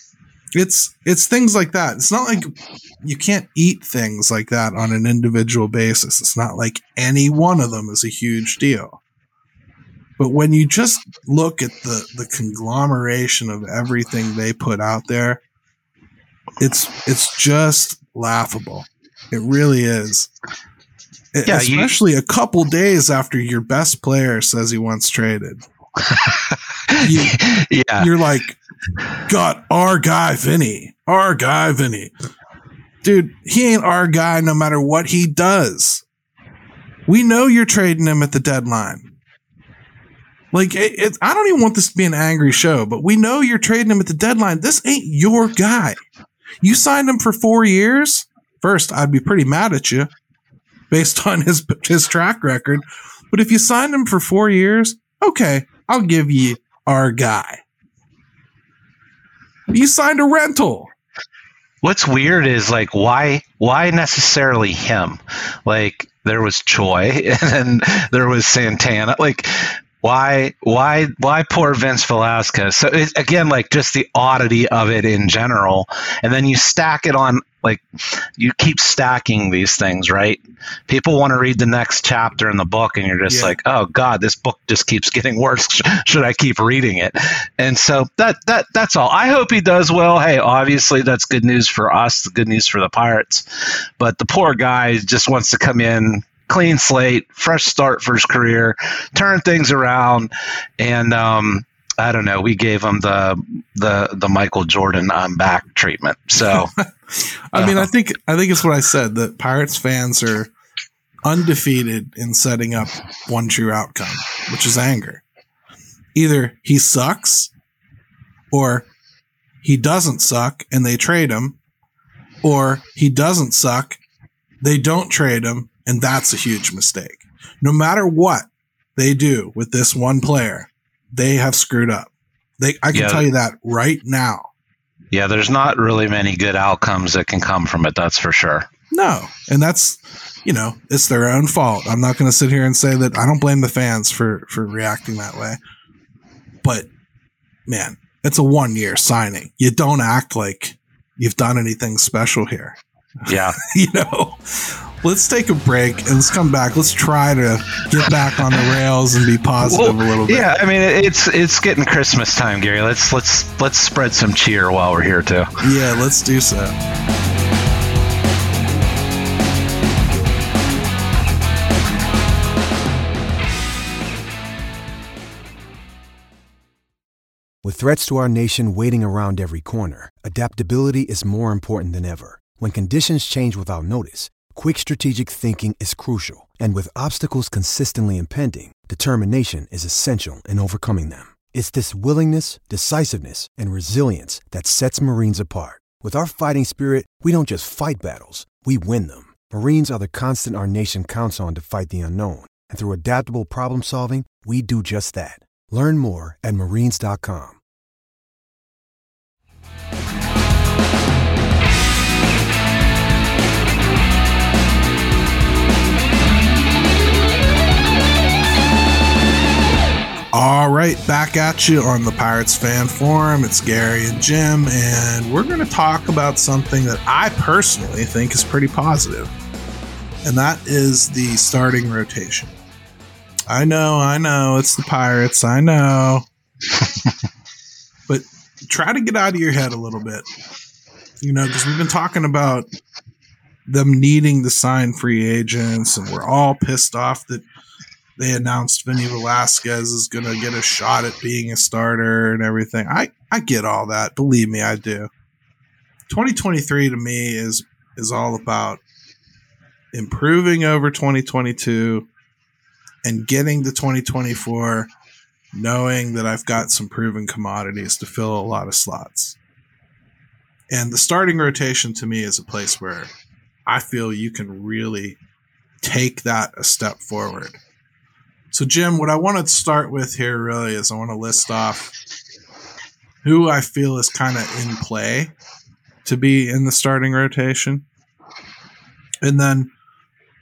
it's it's things like that. It's not like you can't eat things like that on an individual basis. It's not like any one of them is a huge deal. But when you just look at the the conglomeration of everything they put out there, it's it's just laughable. It really is. Yeah, Especially you, a couple days after your best player says he wants traded. You, yeah. You're like, got our guy Vinny, our guy Vinny. Dude, he ain't our guy no matter what he does. We know you're trading him at the deadline. Like, it, it, I don't even want this to be an angry show, but we know you're trading him at the deadline. This ain't your guy. You signed him for four years. First, I'd be pretty mad at you based on his his track record. But if you signed him for four years, okay, I'll give you our guy. You signed a rental. What's weird is like why why necessarily him? Like there was Choi and then there was Santana. Like why why why poor Vince Velasquez? So again, like just the oddity of it in general, and then you stack it on like you keep stacking these things, right? People want to read the next chapter in the book, and you're just yeah. like, oh god, this book just keeps getting worse. Should I keep reading it? And so that that that's all. I hope he does well. Hey, obviously that's good news for us, good news for the Pirates, but the poor guy just wants to come in clean slate, fresh start for his career, turn things around, and um, I don't know. We gave him the the the Michael Jordan I'm back treatment. So, I mean, I uh, think I think it's what I said that Pirates fans are undefeated in setting up one true outcome, which is anger. Either he sucks or he doesn't suck and they trade him, or he doesn't suck, they don't trade him, and that's a huge mistake. No matter what they do with this one player, they have screwed up. They, I can Yeah. tell you that right now. Yeah, there's not really many good outcomes that can come from it. That's for sure. No, and that's you know it's their own fault. I'm not going to sit here and say that I don't blame the fans for for reacting that way. But man, it's a one year signing. You don't act like you've done anything special here. Yeah. you know, let's take a break and let's come back. Let's try to get back on the rails and be positive a little bit. yeah. I mean, it's it's getting Christmas time, Gary. Let's let's let's spread some cheer while we're here too. Yeah, let's do so. With threats to our nation waiting around every corner, adaptability is more important than ever. When conditions change without notice, quick strategic thinking is crucial. And with obstacles consistently impending, determination is essential in overcoming them. It's this willingness, decisiveness, and resilience that sets Marines apart. With our fighting spirit, we don't just fight battles, we win them. Marines are the constant our nation counts on to fight the unknown. And through adaptable problem solving, we do just that. Learn more at marines.com. All right, back at you on the Pirates Fan Forum. It's Gary and Jim, and we're going to talk about something that I personally think is pretty positive, and that is the starting rotation. I know, I know, it's the Pirates, I know, but try to get out of your head a little bit, you know, because we've been talking about them needing to sign free agents, and we're all pissed off that they announced Vinny Velasquez is going to get a shot at being a starter and everything. I, I get all that. Believe me, I do. 2023 to me is is all about improving over 2022 and getting to 2024 knowing that I've got some proven commodities to fill a lot of slots. And the starting rotation to me is a place where I feel you can really take that a step forward. So, Jim, what I want to start with here really is I want to list off who I feel is kind of in play to be in the starting rotation. And then